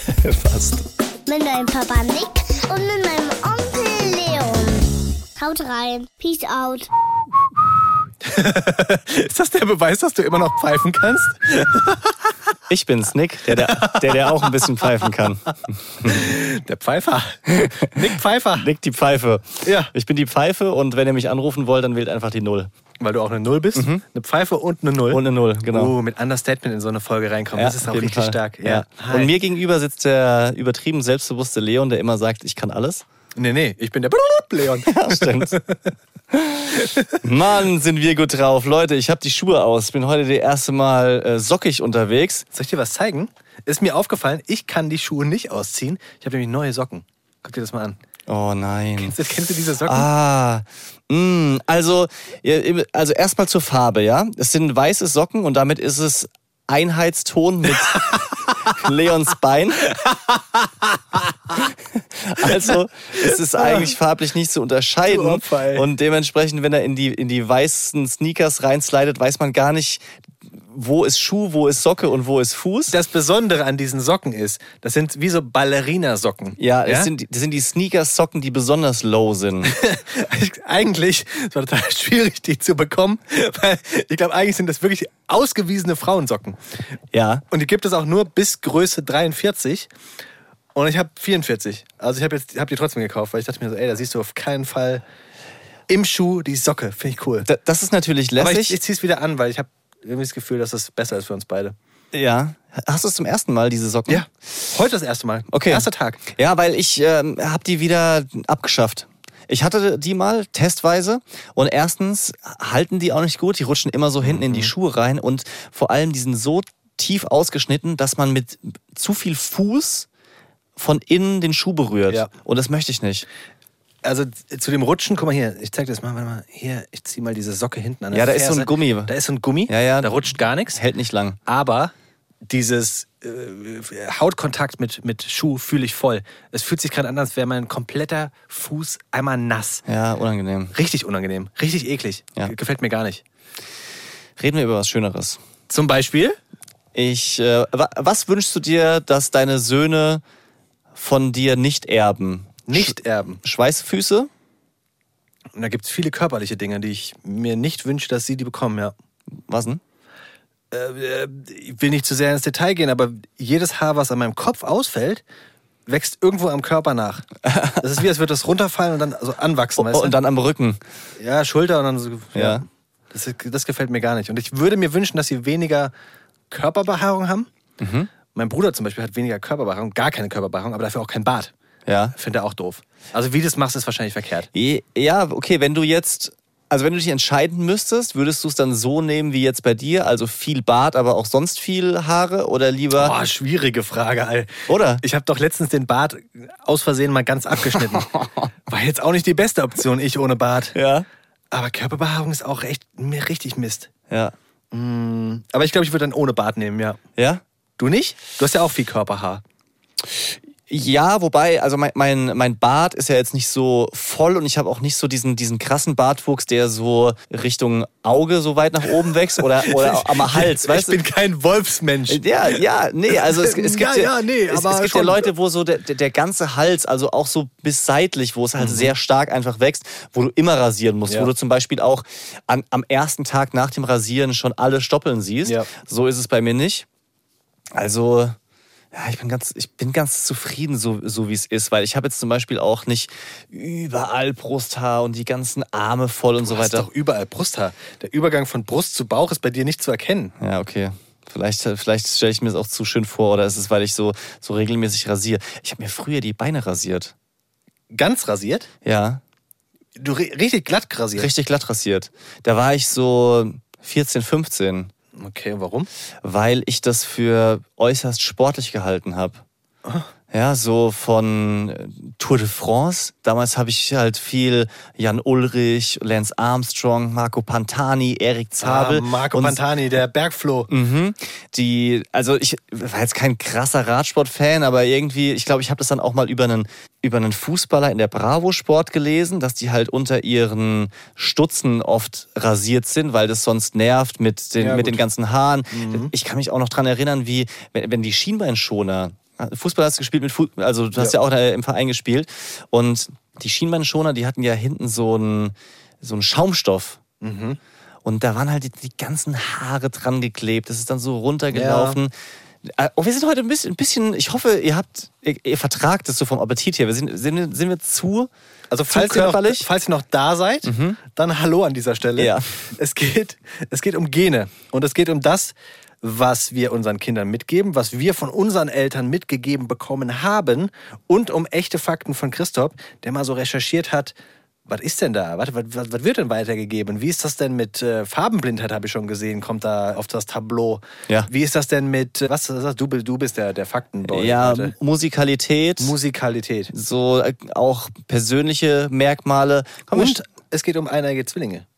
Fast. Mit meinem Papa Nick und mit meinem Onkel Leon. Haut rein. Peace out. Ist das der Beweis, dass du immer noch pfeifen kannst? Ich bin's, Nick, der der, der, der auch ein bisschen pfeifen kann. Der Pfeifer. Nick Pfeifer. Nick die Pfeife. Ja. Ich bin die Pfeife und wenn ihr mich anrufen wollt, dann wählt einfach die Null. Weil du auch eine Null bist. Eine Pfeife und eine Null. Und eine Null, genau. Oh, mit Understatement in so eine Folge reinkommen. das ist auch richtig Fall. stark. Ja. Hi. Und mir gegenüber sitzt der übertrieben selbstbewusste Leon, der immer sagt, ich kann alles. Nee, nee, ich bin der Leon. Ja, stimmt. Mann, sind wir gut drauf. Leute, ich habe die Schuhe aus. Bin heute das erste Mal äh, sockig unterwegs. Soll ich dir was zeigen? Ist mir aufgefallen, ich kann die Schuhe nicht ausziehen. Ich habe nämlich neue Socken. Guck dir das mal an. Oh nein. Kennst du, kennst du diese Socken? Ah, mh, also, ihr- also erstmal zur Farbe, ja. Es sind weiße Socken und damit ist es Einheitston mit Leons Bein. Also, es ist eigentlich farblich nicht zu unterscheiden. Und dementsprechend, wenn er in die, in die weißen Sneakers reinslidet, weiß man gar nicht, wo ist Schuh, wo ist Socke und wo ist Fuß. Das Besondere an diesen Socken ist, das sind wie so Ballerina-Socken. Ja, Das, sind, die- das sind die Sneakers-Socken, die besonders low sind. eigentlich es war total schwierig, die zu bekommen, weil ich glaube, eigentlich sind das wirklich ausgewiesene Frauensocken. Ja. Und die gibt es auch nur bis Größe 43. Und ich habe 44. Also ich habe jetzt hab die trotzdem gekauft, weil ich dachte mir so, ey, da siehst du auf keinen Fall im Schuh die Socke. Finde ich cool. Da- Das ist natürlich Aber lässig. ich, ich ziehe es wieder an, weil ich habe irgendwie das Gefühl, dass es besser ist für uns beide. Ja. Hast du es zum ersten Mal, diese Socken? Ja. Heute das erste Mal. Okay. Erster Tag. Ja, weil ich ähm, habe die wieder abgeschafft. Ich hatte die mal testweise und erstens halten die auch nicht gut. Die rutschen immer so hinten in die Schuhe rein und vor allem die sind so tief ausgeschnitten, dass man mit zu viel Fuß von innen den Schuh berührt. Ja. Und das möchte ich nicht. Also zu dem Rutschen, guck mal hier, ich zeig dir das mal, warte mal. Hier, ich zieh mal diese Socke hinten an Ja, da ist so ein Ferse. Gummi. Da ist so ein Gummi. Ja, ja. Da rutscht gar nichts. Hält nicht lang. Aber dieses äh, Hautkontakt mit, mit Schuh fühle ich voll. Es fühlt sich gerade an, als wäre mein kompletter Fuß einmal nass. Ja, unangenehm. Richtig unangenehm, richtig eklig. Ja. Gefällt mir gar nicht. Reden wir über was Schöneres. Zum Beispiel, Ich, äh, wa- was wünschst du dir, dass deine Söhne von dir nicht erben? Nicht erben. Schweißfüße? Und da gibt es viele körperliche Dinge, die ich mir nicht wünsche, dass sie die bekommen, ja. Was denn? Äh, äh, ich will nicht zu sehr ins Detail gehen, aber jedes Haar, was an meinem Kopf ausfällt, wächst irgendwo am Körper nach. Das ist wie, als würde das runterfallen und dann so anwachsen, weißt Oh, du? und dann am Rücken. Ja, Schulter und dann so. Ja. Das, das gefällt mir gar nicht. Und ich würde mir wünschen, dass sie weniger Körperbehaarung haben. Mhm. Mein Bruder zum Beispiel hat weniger Körperbehaarung, gar keine Körperbehaarung, aber dafür auch kein Bart. Ja. Finde er auch doof. Also wie du das machst, ist wahrscheinlich verkehrt. Ja, okay, wenn du jetzt, also wenn du dich entscheiden müsstest, würdest du es dann so nehmen wie jetzt bei dir, also viel Bart, aber auch sonst viel Haare oder lieber, Boah, schwierige Frage, Alter. oder? Ich habe doch letztens den Bart aus Versehen mal ganz abgeschnitten. War jetzt auch nicht die beste Option, ich ohne Bart. Ja. Aber Körperbehaarung ist auch echt mir richtig Mist. Ja. Aber ich glaube, ich würde dann ohne Bart nehmen, ja. Ja? Du nicht? Du hast ja auch viel Körperhaar. Ja, wobei, also mein, mein, mein Bart ist ja jetzt nicht so voll und ich habe auch nicht so diesen, diesen krassen Bartwuchs, der so Richtung Auge so weit nach oben wächst oder, oder am Hals, weißt ich bin kein Wolfsmensch. du? Ja, ja, nee, also es, es gibt Ja, ja, nee, es, es gibt ja. Leute, wo so der, der der ganze Hals, also auch so bis seitlich, wo es halt Mhm. sehr stark einfach wächst, wo du immer rasieren musst, Ja. wo du zum Beispiel auch an, am ersten Tag nach dem Rasieren schon alle Stoppeln siehst. Ja. So ist es bei mir nicht. Also, ja, ich bin ganz, ich bin ganz zufrieden, so, so wie es ist, weil ich habe jetzt zum Beispiel auch nicht überall Brusthaar und die ganzen Arme voll und so Du hast weiter. doch überall Brusthaar. Der Übergang von Brust zu Bauch ist bei dir nicht zu erkennen. Ja, okay. Vielleicht, vielleicht stelle ich mir das auch zu schön vor oder ist es, weil ich so, so regelmäßig rasiere. Ich habe mir früher die Beine rasiert. Ganz rasiert? Ja, Du ri- richtig glatt rasiert. richtig glatt rasiert. Da war ich so 14, 15, Okay, warum? weil ich das für äußerst sportlich gehalten habe. Ja, so von äh, Tour de France. Damals habe ich halt viel Jan Ulrich, Lance Armstrong, Marco Pantani, Erik Zabel. Ah, Marco Pantani, der Bergfloh. Mhm. Die, also ich war jetzt kein krasser Radsport-Fan, aber irgendwie, ich glaube, ich habe das dann auch mal über einen, über einen Fußballer in der Bravo Sport gelesen, dass die halt unter ihren Stutzen oft rasiert sind, weil das sonst nervt mit den, Ja, mit den ganzen Haaren. Ich kann mich auch noch dran erinnern, wie wenn, wenn die Schienbeinschoner Fußball hast du gespielt mit Fu also du hast ja, Ja. auch im Verein gespielt und die Schienbeinschoner, die hatten ja hinten so einen so einen Schaumstoff. Und da waren halt die, die ganzen Haare dran geklebt. Das ist dann so runtergelaufen. Äh, Und wir sind heute ein bisschen, ein bisschen ich hoffe, ihr habt, ihr, ihr vertragt es so vom Appetit her. Wir sind, sind, wir- sind wir zu, Also falls ihr, noch? Mhm. falls ihr noch da seid, dann hallo an dieser Stelle. Ja. Es, geht, es geht um Gene und es geht um das, was wir unseren Kindern mitgeben, was wir von unseren Eltern mitgegeben bekommen haben und um echte Fakten von Christoph, der mal so recherchiert hat, was ist denn da? Was, was, was wird denn weitergegeben? Wie ist das denn mit äh, Farbenblindheit, habe ich schon gesehen, kommt da auf das Tableau. Ja. Wie ist das denn mit, äh, was, was du, du bist der, der Faktenboy ja, heute. Musikalität, Musikalität. so äh, auch persönliche Merkmale. Komm, Und es geht um eineige Zwillinge.